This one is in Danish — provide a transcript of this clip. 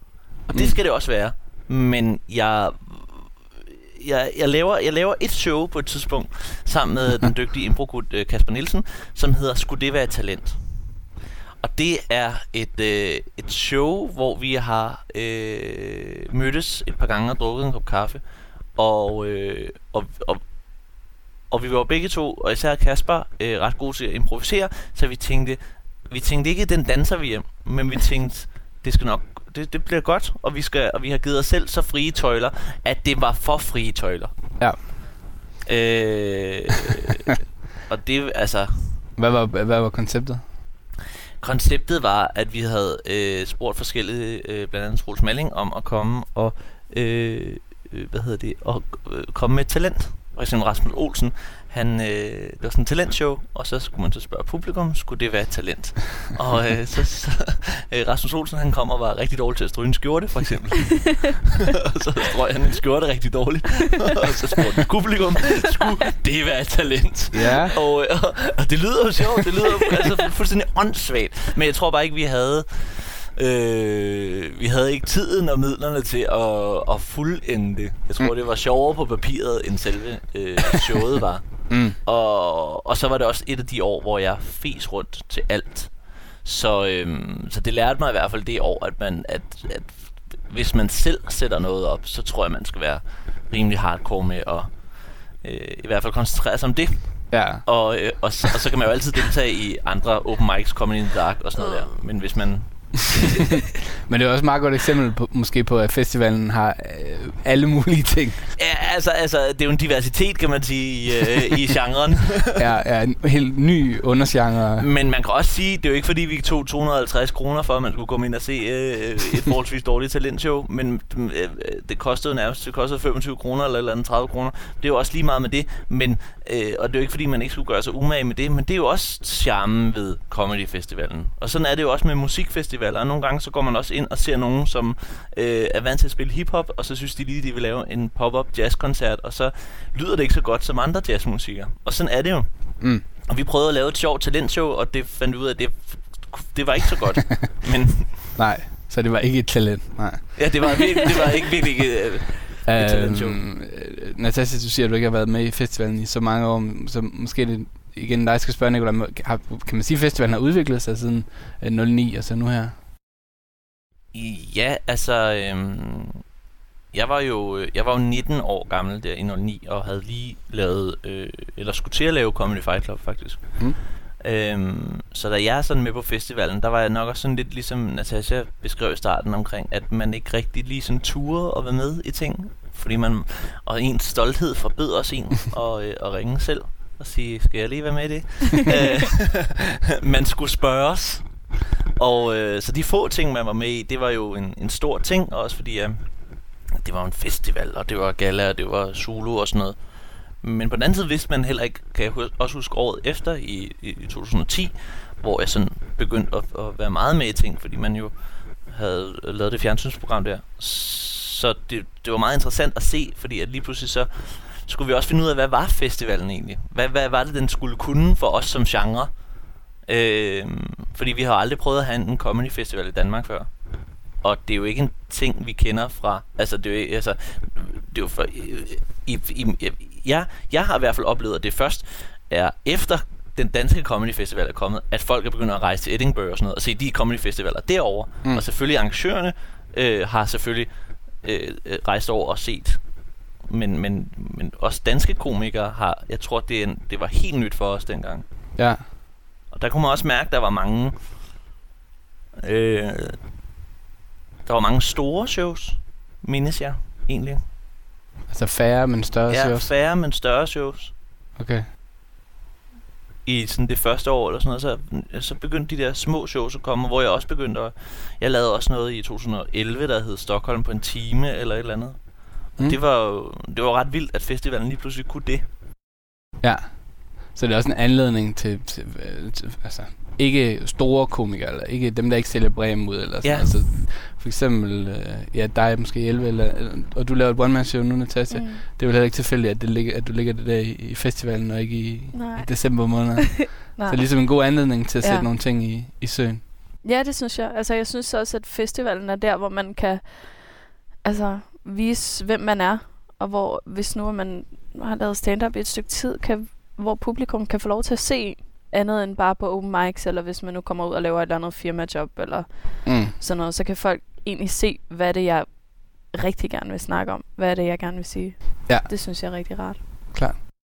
Og det Mm. skal det også være. Men jeg, jeg, jeg, laver, jeg laver et show på et tidspunkt sammen med den dygtige improgud øh, Kasper Nielsen, som hedder Skulle det være et talent? Og det er et, øh, et show, hvor vi har øh, mødtes et par gange og drukket en kop kaffe. Og, øh, og, og, og vi var begge to, og især Kasper, øh, ret gode til at improvisere, så vi tænkte, vi tænkte ikke, den danser vi hjem, men vi tænkte, det skal nok, det, det bliver godt, og vi, skal, og vi har givet os selv så frie tøjler, at det var for frie tøjler. Ja. Øh, og det, altså, Hvad var, hvad var konceptet? konceptet var, at vi havde øh, spurgt forskellige, øh, blandt andet Troels Malling, om at komme og, øh, øh, hvad hedder det, og øh, komme med et talent. For eksempel Rasmus Olsen, han, øh, det var sådan et talentshow, og så skulle man så spørge publikum, skulle det være et talent? Og øh, så, så øh, Rasmus Olsen, han kom og var rigtig dårlig til at stryge en skjorte, for eksempel. og så strøg han en skjorte rigtig dårligt, og så spurgte publikum, skulle det være et talent? Ja. Og, øh, og, og det lyder jo sjovt, det lyder jo altså fu- fuldstændig åndssvagt, men jeg tror bare ikke, vi havde... Øh, vi havde ikke tiden og midlerne til at, at fuldende det. Jeg tror, det var sjovere på papiret, end selve øh, showet var. Mm. Og, og så var det også et af de år, hvor jeg fes rundt til alt. Så, øhm, så det lærte mig i hvert fald det år, at, man, at, at hvis man selv sætter noget op, så tror jeg, man skal være rimelig hardcore med at øh, i hvert fald koncentrere sig om det. Ja. Og, øh, og, så, og så kan man jo altid deltage i andre open mics, Comedy in the Dark og sådan noget der. Men hvis man... Men det er også et meget godt eksempel på, måske på, at festivalen har øh, alle mulige ting. Ja, altså, altså, det er jo en diversitet, kan man sige, i, øh, i genren. Ja, ja en helt ny undergenre. Men man kan også sige, det er jo ikke fordi, vi tog 250 kroner for, at man skulle komme ind og se øh, et forholdsvis dårligt talentshow, men øh, det kostede nærmest det kostede 25 kroner eller, et eller andet 30 kroner. Det er jo også lige meget med det, men, øh, og det er jo ikke fordi, man ikke skulle gøre sig umage med det, men det er jo også charmen ved Comedy Festivalen. Og sådan er det jo også med musikfestivaler, og nogle gange så går man også ind og ser nogen, som øh, er vant til at spille hiphop, og så synes de lige, de vil lave en pop-up jazzkoncert, og så lyder det ikke så godt som andre jazzmusikere. Og sådan er det jo. Mm. Og vi prøvede at lave et sjovt talentshow, og det fandt vi ud af, at det, det var ikke så godt. Men Nej, så det var ikke et talent. Nej. ja, det var, virkelig, det var ikke virkelig... ikke, Øh, Et talentshow. Øhm, øh, Natasha, du siger, at du ikke har været med i festivalen i så mange år, så måske det igen dig skal spørge, Nicolaj, har, kan man sige, at festivalen har udviklet sig siden øh, 09 og så nu her? ja, altså... Øhm, jeg var jo øh, jeg var jo 19 år gammel der i 09, og havde lige lavet, øh, eller skulle til at lave Comedy Fight Club faktisk. Mm. Øhm, så da jeg er sådan med på festivalen, der var jeg nok også sådan lidt ligesom Natasha beskrev i starten omkring, at man ikke rigtig lige sådan turde at være med i ting, fordi man, og ens stolthed forbød også en at, øh, at ringe selv og sige, skal jeg lige være med i det? øh, man skulle spørges. Og øh, så de få ting, man var med i, det var jo en, en stor ting, også fordi øh, det var jo en festival, og det var gala, og det var solo og sådan noget. Men på den anden side vidste man heller ikke, kan jeg hu- også huske året efter i, i i 2010, hvor jeg sådan begyndte at, at være meget med i ting, fordi man jo havde lavet det fjernsynsprogram der. Så det, det var meget interessant at se, fordi at lige pludselig så skulle vi også finde ud af, hvad var festivalen egentlig? Hvad, hvad var det, den skulle kunne for os som genre? Øh, fordi vi har aldrig prøvet at have en comedy festival i Danmark før. Og det er jo ikke en ting, vi kender fra... Altså, det er jo, ikke- altså, det er jo for, i, i, i, jeg, jeg har i hvert fald oplevet, at det først er efter den danske comedy festival er kommet, at folk er begyndt at rejse til Edinburgh og sådan noget, og se de comedy festivaler derovre. Mm. Mm. Og selvfølgelig arrangørerne øh, har selvfølgelig øh, øh, rejst over og set. Men, men, men også danske komikere har, jeg tror, det, er en, det var helt nyt for os dengang. Ja. Og der kunne man også mærke, at der var mange... Øh, der var mange store shows, mindes jeg egentlig. Altså færre, men større Ja, shows. færre, men større shows. Okay. I sådan det første år eller sådan noget, så, så begyndte de der små shows at komme, hvor jeg også begyndte at... Jeg lavede også noget i 2011, der hed Stockholm på en time eller et eller andet. Og Mm. det var jo det var ret vildt, at festivalen lige pludselig kunne det. Ja. Så det er også en anledning til, til, øh, til altså, ikke store komikere, eller ikke dem, der ikke sælger bremen ud, eller sådan Ja. altså, For eksempel, øh, ja, dig måske 11, eller, eller, og du laver et one-man-show nu, Natasha. Mm. Mm. Det er jo heller ikke tilfældigt, at, det ligger, at du ligger det der i, i festivalen, og ikke i, Nej. i december måned. Nej. Så ligesom en god anledning til at sætte Ja. nogle ting i, i søen. Ja, det synes jeg. Altså, jeg synes også, at festivalen er der, hvor man kan altså, vise, hvem man er. Og hvor, hvis nu at man har lavet stand-up i et stykke tid, kan, hvor publikum kan få lov til at se en, andet end bare på open mics, eller hvis man nu kommer ud og laver et eller andet firmajob, eller Mm. sådan noget, så kan folk egentlig se, hvad det er, jeg rigtig gerne vil snakke om. Hvad er det, jeg gerne vil sige. Ja. Det synes jeg er rigtig rart.